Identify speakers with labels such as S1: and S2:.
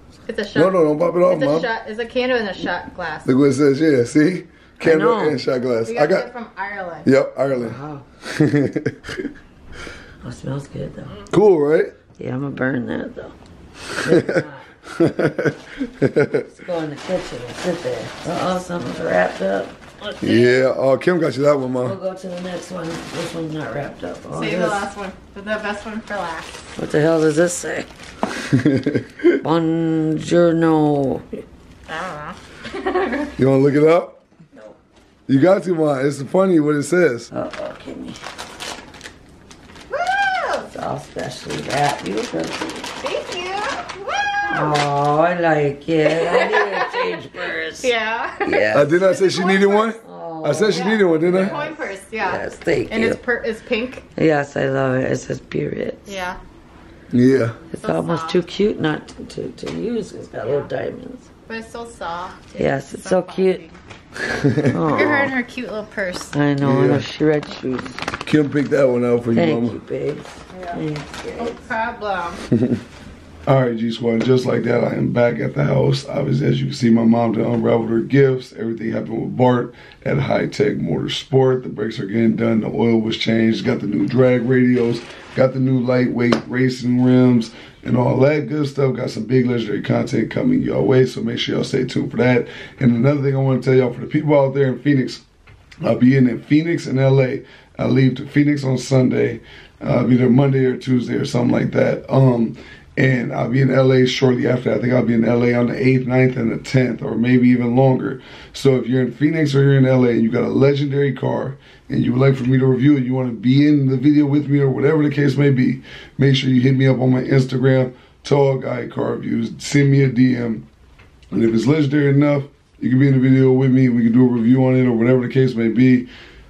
S1: It's a shot.
S2: No, no, don't pop it off,
S1: It's a
S2: mom.
S1: shot. It's a candle in a shot glass.
S2: Look what it says. Yeah, see, candle
S3: know.
S2: and shot glass.
S1: We
S2: I
S1: got, it from Ireland.
S2: Yep, Ireland.
S3: Wow. Oh, smells good though.
S2: cool, right?
S3: Yeah, I'm gonna burn that though. Let's go in the kitchen and sit there. Uh oh, something's wrapped up.
S2: Yeah. Oh, Kim got you that one, Mom.
S3: We'll go to the next one. This one's not wrapped up. Oh,
S1: Save
S3: this-
S1: the last one. But the best one for last.
S3: What the hell does this say? Buongiorno.
S1: I don't know.
S2: You want to look it up?
S3: No.
S2: You got to, mom. It's funny what it says.
S3: Uh oh, Kimmy.
S1: Woo!
S3: It's all specially wrapped. You look good.
S1: Thank you. Woo!
S3: Oh, I like it. I need a change purse.
S1: Yeah.
S3: Yes.
S2: I did not say she needed one. I said she
S1: Yeah.
S2: needed one, didn't I?
S1: Coin purse. Yeah.
S3: Yes, thank
S1: And
S3: you.
S1: it's per- it's pink.
S3: Yes, I love it. It says period.
S1: Yeah.
S2: Yeah.
S3: It's
S1: So
S3: almost
S1: soft.
S3: too cute not to, to, to use. It's got little diamonds.
S1: But it's so soft.
S3: Yes, it's so cute.
S1: Look at her
S3: Oh,
S1: in her cute little purse.
S3: I know, and
S2: Yeah.
S3: her sh- red shoes.
S2: Kim picked that one out for you,
S3: Thank
S2: mama.
S3: you, babes. Thank
S1: No problem.
S2: All right, G Squad. Just like that, I am back at the house. Obviously, as you can see, my mom done unraveled her gifts. Everything happened with Bart at Hi-Tech MotorSport. The brakes are getting done. The oil was changed. Got the new drag radials. Got the new lightweight racing rims and all that good stuff. Got some big legendary content coming your way. So make sure y'all stay tuned for that. And another thing I want to tell y'all for the people out there in Phoenix, I'll be in in Phoenix and LA. I leave to Phoenix on Sunday. Uh, there Monday or Tuesday or something like that. Um, and I'll be in LA shortly after. I think I'll be in LA on the 8th, 9th, and the 10th, or maybe even longer. So if you're in Phoenix or you're in LA and you got a legendary car and you would like for me to review it, you want to be in the video with me or whatever the case may be, make sure you hit me up on my Instagram, Tall Guy Car Reviews. Send me a DM. And if it's legendary enough, you can be in the video with me. We can do a review on it or whatever the case may be.